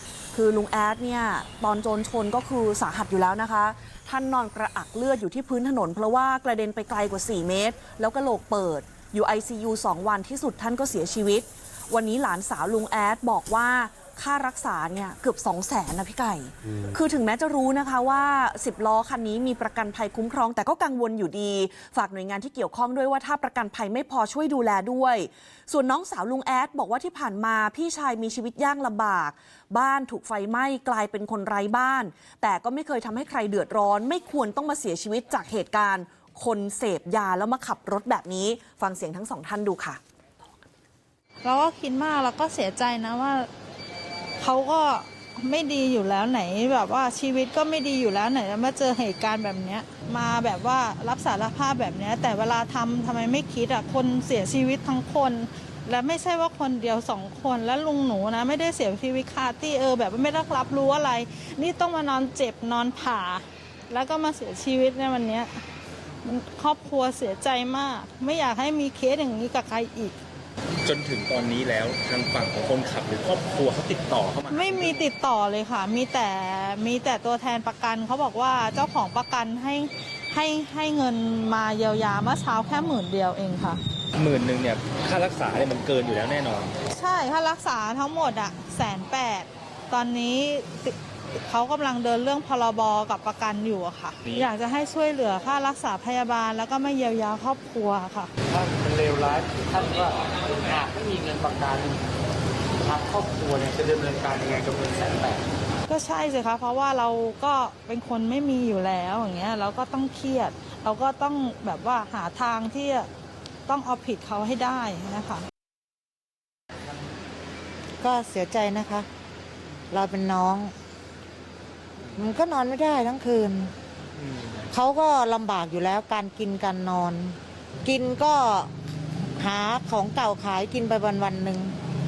คือลุงแอดเนี่ยตอนโจรชนก็คือสาหัสอยู่แล้วนะคะ ท่านนอนกระอักเลือดอยู่ที่พื้นถนน เพราะว่ากระเด็นไปไกลกว่า 4 เมตร แล้วกระโหลกเปิดอยู่ ICU 2 วันที่สุดท่านก็เสียชีวิต วันนี้หลานสาวลุงแอดบอกว่า ค่ารักษาเนี่ยเกือบ 2 0 0แสนนะพี่ไก่ คือถึงแม้จะรู้นะคะว่า 10 ล้อคันนี้มีประกันภัยคุ้มครอง แต่ก็กังวลอยู่ดี ฝากหน่วยงานที่เกี่ยวข้องด้วยว่าถ้าประกันภัยไม่พอช่วยดูแลด้วย ส่วนน้องสาวลุงแอดบอกว่าที่ผ่านมาพี่ชายมีชีวิตยากลำบาก บ้านถูกไฟไหม้กลายเป็นคนไร้บ้าน แต่ก็ไม่เคยทำให้ใครเดือดร้อน ไม่ควรต้องมาเสียชีวิตจากเหตุการณ์ คนเสพยาแล้วมาขับรถแบบนี้ ฟังเสียงทั้งสองท่านดูค่ะ เราก็คิดมากแล้วก็เสียใจนะว่า เขาก็ไม่ดีอยู่แล้วไหน แบบว่าชีวิตก็ไม่ดีอยู่แล้วไหนจะมาเจอเหตุการณ์แบบเนี้ย มาแบบว่ารับสารภาพแบบเนี้ย แต่เวลาทำทำไมไม่คิดอะคนเสียชีวิตทั้งคน และไม่ใช่ว่าคนเดียวสองคนและลุงหนูนะ ไม่ได้เสียชีวิตคาที่เออ แบบไม่ได้รับรู้อะไร นี่ต้องมานอนเจ็บนอนผ่า แล้วก็มาเสียชีวิตในวันเนี้ยครอบครัวเสียใจมาก ไม่อยากให้มีเคสอย่างนี้กับใครอีก จนถึงตอนนี้แล้วทางฝั่งของคนขับหรือครอบครัวเขาติดต่อเข้ามา ไม่มีติดต่อเลยค่ะ มีแต่มีแต่ตัวแทนประกันเขาบอกว่าเจ้าของประกันให้ให้ให้เงินมาเยียวยาเมื่อเช้าแค่หมื่นเดียวเองค่ะ หมื่นหนึ่งเนี่ยค่ารักษาเนี่ยมันเกินอยู่แล้วแน่นอน ใช่ถ้ารักษาทั้งหมดอะแสนแปดตอนนี้ติ เขากำลังเดินเรื่องพรบกับประกันอยู่อะค่ะนี่อยากจะให้ช่วยเหลือค่ารักษาพยาบาล แล้วก็ไม่เยียวยาครอบครัวค่ะถ้ามันเลวร้ายถึงขั้นว่าหากไม่มีเงินประกันทางครอบครัวเนี่ยจะดำเนินการยังไงกับเงินแสนแปดก็ใช่สิคะเพราะว่าเราก็เป็นคนไม่มีอยู่แล้วอย่างเงี้ยเราก็ต้องเครียด เราก็ต้องแบบว่าหาทางที่จะต้องเอาผิดเขาให้ได้นะคะก็เสียใจนะคะ เราเป็นน้อง มันก็นอนไม่ได้ทั้งคืน เขาก็ลำบากอยู่แล้วการกินการนอน กินก็หาของเก่าขายกินไปวันวันๆหนึ่ง